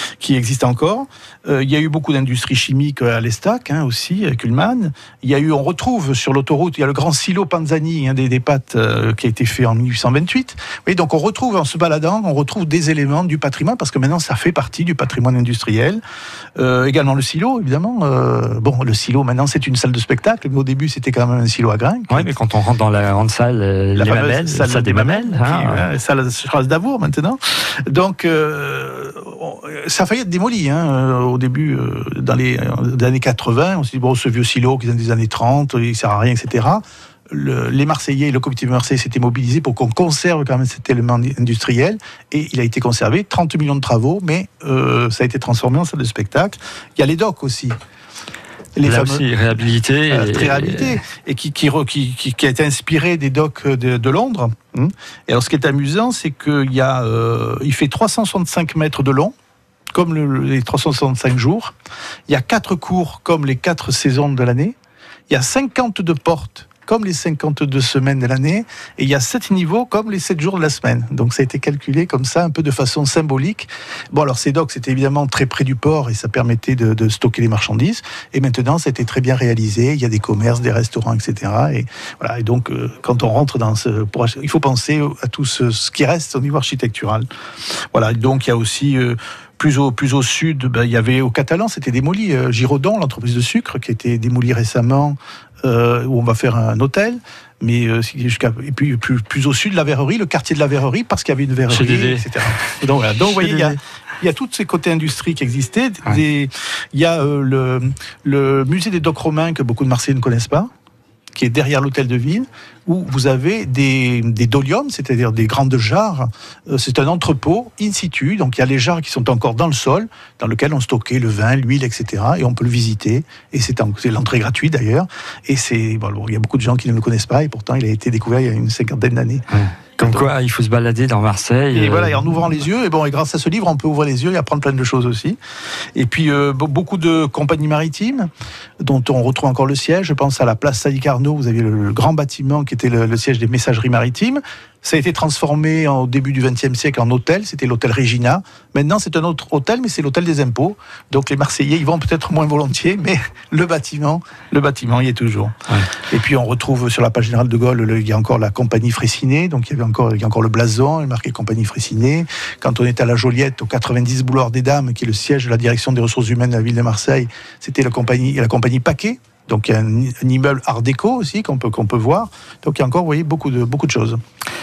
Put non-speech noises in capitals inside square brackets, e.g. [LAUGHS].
qui existe encore. Euh, il y a eu beaucoup d'industries chimiques à l'Estac hein, aussi, à Kuhlmann. Il y a eu, on retrouve sur l'autoroute, il y a le grand silo Panzani hein, des, des pâtes euh, qui été fait en 1828. Oui, donc on retrouve en se baladant, on retrouve des éléments du patrimoine parce que maintenant ça fait partie du patrimoine industriel. Euh, également le silo, évidemment. Euh, bon, le silo maintenant c'est une salle de spectacle, mais au début c'était quand même un silo à grains. Ouais, mais quand on rentre dans la grande salle, euh, La les mamelles, salle ça des mamelles. Puis, hein. euh, salle d'Avour maintenant. Donc, euh, on- ça a failli être démoli hein, au début, dans les années 80. On s'est dit, bon, ce vieux silo qui est des années 30, il sert à rien, etc. Le- les Marseillais et le comité de Marseille s'étaient mobilisés pour qu'on conserve quand même cet élément industriel et il a été conservé, 30 millions de travaux, mais euh, ça a été transformé en salle de spectacle. Il y a les docks aussi. Les Là fameux- aussi, réhabilité. euh, très réhabilité et qui, qui, re- qui, qui- qui a été inspiré des docks de, de Londres. hein. Et alors, ce qui est amusant, c'est qu'il y a, euh, il fait 365 mètres de long, comme le- les 365 jours. Il y a quatre cours, comme les quatre saisons de l'année. Il y a 52 portes, comme les 52 semaines de l'année. Et il y a 7 niveaux, comme les 7 jours de la semaine. Donc, ça a été calculé comme ça, un peu de façon symbolique. Bon, alors, ces docks, c'était évidemment très près du port et ça permettait de, stocker les marchandises. Et maintenant, ça a été très bien réalisé. Il y a des commerces, des restaurants, etc. Et voilà. Et donc, euh, quand on rentre dans ce, il faut penser à tout ce, qui reste au niveau architectural. Voilà. Donc, il y a aussi euh, plus au, plus au sud, ben, il y avait au Catalan, c'était démoli. euh, Giraudon, l'entreprise de sucre, qui a été démolie récemment, euh, où on va faire un hôtel. Mais euh, jusqu'à et puis plus, plus au sud, la verrerie, le quartier de la verrerie, parce qu'il y avait une verrerie, etc. Et donc, voilà. donc vous voyez, il y a, il y a tous ces côtés industrie qui existaient. Ouais. Il y a euh, le, le musée des docks romains que beaucoup de Marseillais ne connaissent pas, qui est derrière l'hôtel de ville, où vous avez des, doliums, c'est-à-dire des grandes jarres. Euh, C'est un entrepôt in situ, donc il y a les jarres qui sont encore dans le sol, dans lequel on stockait le vin, l'huile, etc. Et on peut le visiter. Et c'est en- c'est l'entrée gratuite d'ailleurs. Et c'est bon, il y a beaucoup de gens qui ne le connaissent pas, et pourtant il a été découvert il y a une cinquantaine d'années. Comme quoi, il faut se balader dans Marseille. Et euh, voilà, et en ouvrant les yeux, et bon, et grâce à ce livre, on peut ouvrir les yeux et apprendre plein de choses aussi. Et puis euh, be- beaucoup de compagnies maritimes, dont on retrouve encore le siège. Je pense à la place Sadi Carnot, vous avez le, le grand bâtiment qui était le, le siège des messageries maritimes. Ça a été transformé en- au début du XXe siècle en hôtel, c'était l'hôtel Regina. Maintenant, c'est un autre hôtel, mais c'est l'hôtel des impôts. Donc les Marseillais, ils vont peut-être moins volontiers, mais [LAUGHS] le bâtiment, le bâtiment y est toujours. Ouais. Et puis on retrouve sur la page générale de Gaulle, le- il y a encore la compagnie Fraissinet, donc il y avait encore, il y a encore le blason, il marqué compagnie Fraissinet. Quand on est à la Joliette, au 90 boulevard des Dames, qui est le siège de la direction des ressources humaines de la ville de Marseille, c'était la compagnie, la compagnie Paquet. Donc il y a un, un immeuble art déco aussi qu'on peut, qu'on peut voir. Donc il y a encore, vous voyez, beaucoup de, beaucoup de choses.